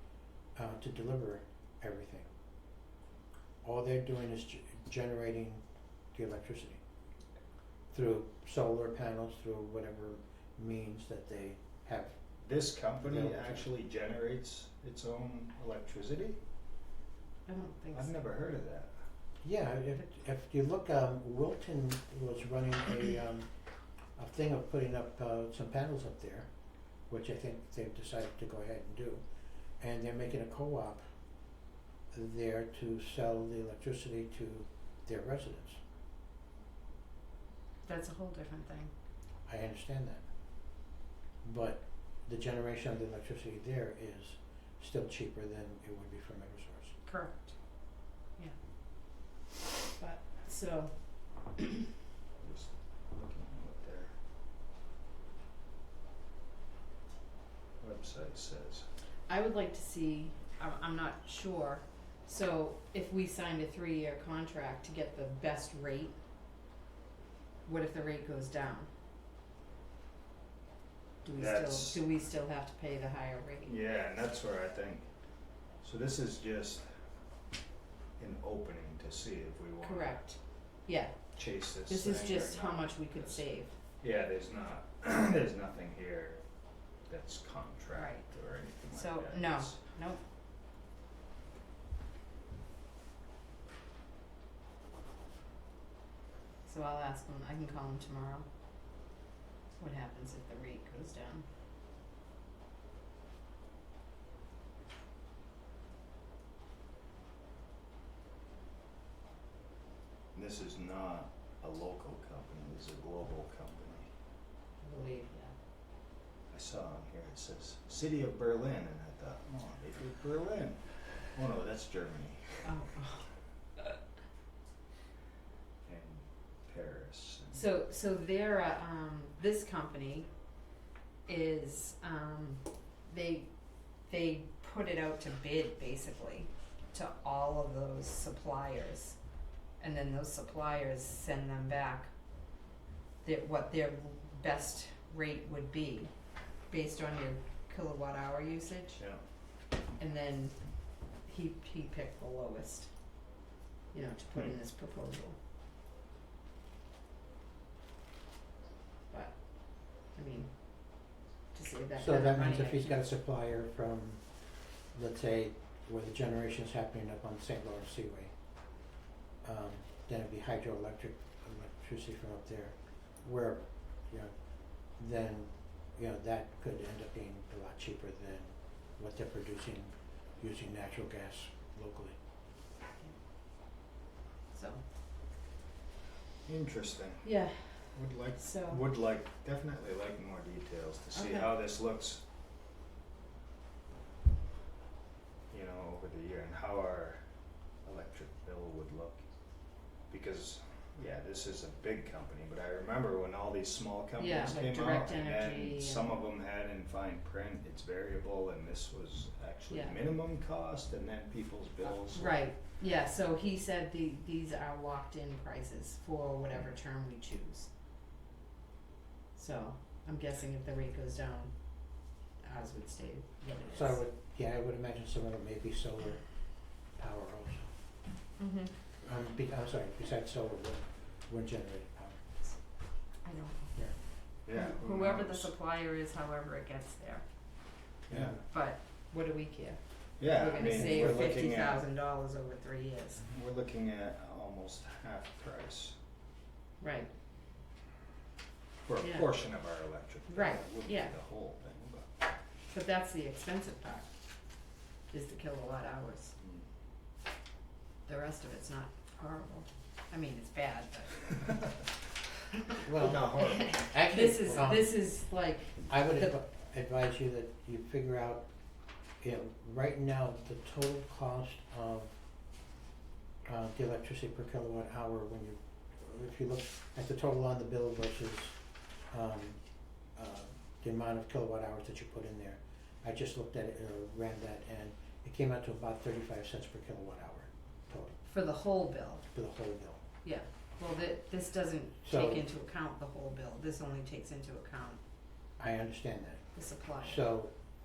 uh, to deliver everything. All they're doing is ge- generating the electricity through solar panels, through whatever means that they have. This company Available. actually generates its own electricity? I don't think I've so. never heard of that. Yeah, if, if you look, um, Wilton was running a, um, a thing of putting up, uh, some panels up there, which I think they've decided to go ahead and do. And they're making a co-op there to sell the electricity to their residents. That's a whole different thing. I understand that. But the generation of the electricity there is still cheaper than it would be from Eversource. Correct. Yeah. But, so, Just looking at what their website says. I would like to see, I'm, I'm not sure, so if we signed a three-year contract to get the best rate, what if the rate goes down? Do we That's- still, do we still have to pay the higher rate? Yeah, and that's where I think, so this is just an opening to see if we wanna Correct. Yeah, chase this this is thing or just how not. much we could This- save. Yeah, there's not, there's nothing here that's contract Right. or anything like that. So, no, It's- nope. So I'll ask him, I can call him tomorrow. What happens if the rate goes down? This is not a local company, this is a global company. I believe, yeah. I saw on here, it says City of Berlin, and I thought, oh, maybe Berlin. Oh no, that's Germany Oh, and Paris. And so, so they're, a, um, this company is, um, they, they put it out to bid basically to all of those suppliers. And then those suppliers send them back their, what their best rate would be based on your kilowatt hour usage. Yeah. And then he, he picked the lowest, you know, to put in this proposal. But, I mean, to save that So kind of that money, means if I he's got can't- a supplier from, let's say, where the generation's happening up on St. Lawrence Seaway, um, then it'd be hydroelectric, electricity from up there, where, you know, then, you know, that could end up being a lot cheaper than what they're producing using natural gas locally. So, Interesting. yeah, Would like, so, would like, definitely like more details to see Okay. how this looks. You know, over the year and how our electric bill would look. Because, yeah, this is a big company, but I remember when all these small Yeah, companies like came out Direct and Energy then and- some of them had in fine print, it's variable and this was actually Yeah. minimum cost and then people's bills. were- right, yeah, so he said the, these are locked-in prices for whatever term we choose. So, I'm guessing if the rate goes down, ours would stay what it is. So I would, yeah, I would imagine some of it may be solar power also, Mhm. um, be, I'm sorry, besides solar, wind, wind generated power. I don't know. Yeah. who Whoever the knows? supplier is, however it gets there, Yeah, but what do we care? yeah, I We're gonna mean, save we're fifty looking at, thousand dollars over three years, we're looking at almost half price. right, for a Yeah. portion of our electric bill. Right, It wouldn't be yeah. the whole thing, but. but that's the expensive part, is the kilowatt hours, the rest of it's not horrible, I mean, it's bad, Well, Not horrible. but actually, this is, um, this is like, I would The- advi- advise you that you figure out, you know, right now, the total cost of uh the electricity per kilowatt hour when you, if you look at the total on the bill versus um uh the amount of kilowatt hours that you put in there. I just looked at it, uh ran that and it came out to about thirty five cents per kilowatt hour total for the whole bill, for the whole bill. yeah, well, thi- this doesn't So- take into account the whole bill, this only takes into account I understand that. the supplier. So,